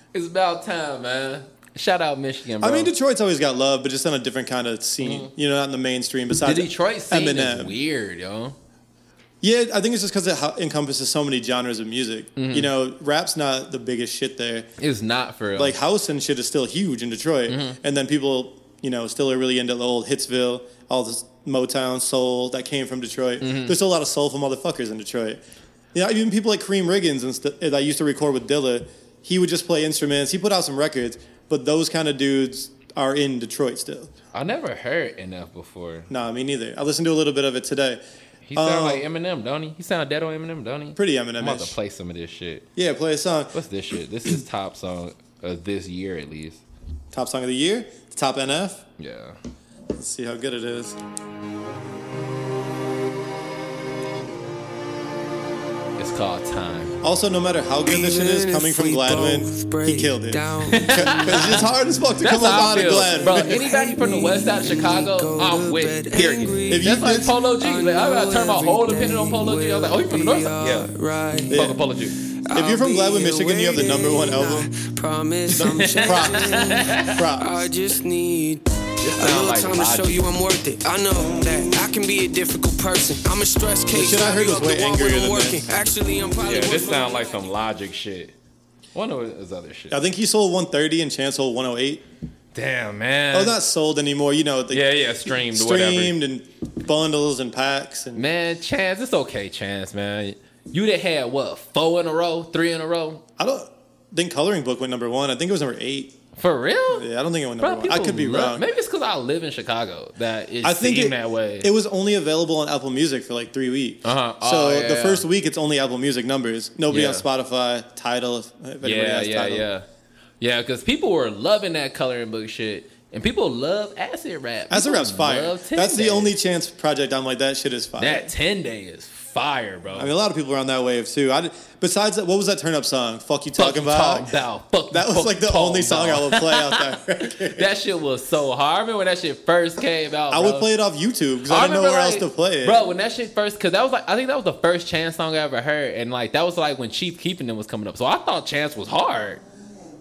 It's about time, man. Shout out Michigan, bro. I mean, Detroit's always got love, but just on a different kind of scene. You know, not in the mainstream. Mm-hmm. the Besides Detroit scene is Eminem. weird, yo. Yeah, I think it's just because it ho- encompasses so many genres of music. You know, rap's not the biggest shit there. It's not for real. Like house and shit is still huge in Detroit, and then people, you know, still are really into the old Hitsville, all this Motown soul that came from Detroit. There's still a lot of soulful motherfuckers in Detroit. You know, even people like Kareem Riggins and st- that used to record with Dilla, he would just play instruments. He put out some records, but those kind of dudes are in Detroit still. I never heard enough before. Nah, me neither. I listened to a little bit of it today. He sound Um, like Eminem, don't he? He sound dead on Eminem, don't he? Pretty I'm about to Eminem. play some of this shit. Yeah, play a song. What's this shit? This is top song of this year at least. Top song of the year, top NF. Yeah. Let's see how good it is. It's called Time. Also, no matter how good this shit is, coming from Gladwin, he killed it. Because it's hard as fuck to That's come how up I out of feel. Gladwin. Bro, anybody from the west side of Chicago, I'm with. Period. If you That's like bitch- Polo G. Like, I gotta turn my whole opinion on Polo G. I was like, oh, you from the north side? Yeah. Right. Fuck with Polo G. if you're from Gladwin, Michigan, you have the number one album. Promise I'm Props. Props. I just need This a little sound like time to show logic. you I'm worth it. I know that I can be a difficult person. I'm a stress case. shit I I'll heard be was off the way wall angrier when I'm than working. this. Actually, I'm probably Yeah, worth this it. sound like some logic shit. One of his other shit. I think he sold 130 and Chance sold 108. Damn, man. Oh, not sold anymore. You know, the yeah, yeah, streamed, or whatever. streamed and bundles and packs. And Man, Chance, it's okay, Chance, man. You done had what, four in a row, three in a row? I don't think Coloring Book went number one. I think it was number eight. For real? Yeah, I don't think it went Bro, number one. I people could be love- wrong. Maybe it's because I live in Chicago that it I think seemed it, that way. it was only available on Apple Music for like three weeks. Uh-huh. Oh, so yeah, the yeah. first week, it's only Apple Music numbers. Nobody on Yeah. Spotify, Title. If, if anybody yeah, has yeah, Tidal. yeah, yeah. Because people were loving that coloring book shit, and people love acid rap. Acid People Rap's fire. love 10 That's the Days. only chance project I'm like that shit is fire. That ten day is fire, bro. I mean, a lot of people are on that wave too. I did, besides that, what was that turn up song? Fuck you Fuck talking you about. talking about. Fuck you That was fuck like the talking only song about. I would play out there. That shit was so hard. I remember when that shit first came out. I bro. would play it off YouTube because I, didn't know remember, where else like, to play it. Bro, when that shit first, because that was like, I think that was the first Chance song I ever heard. And like, that was like when Chief Keeping Them was coming up. So I thought Chance was hard.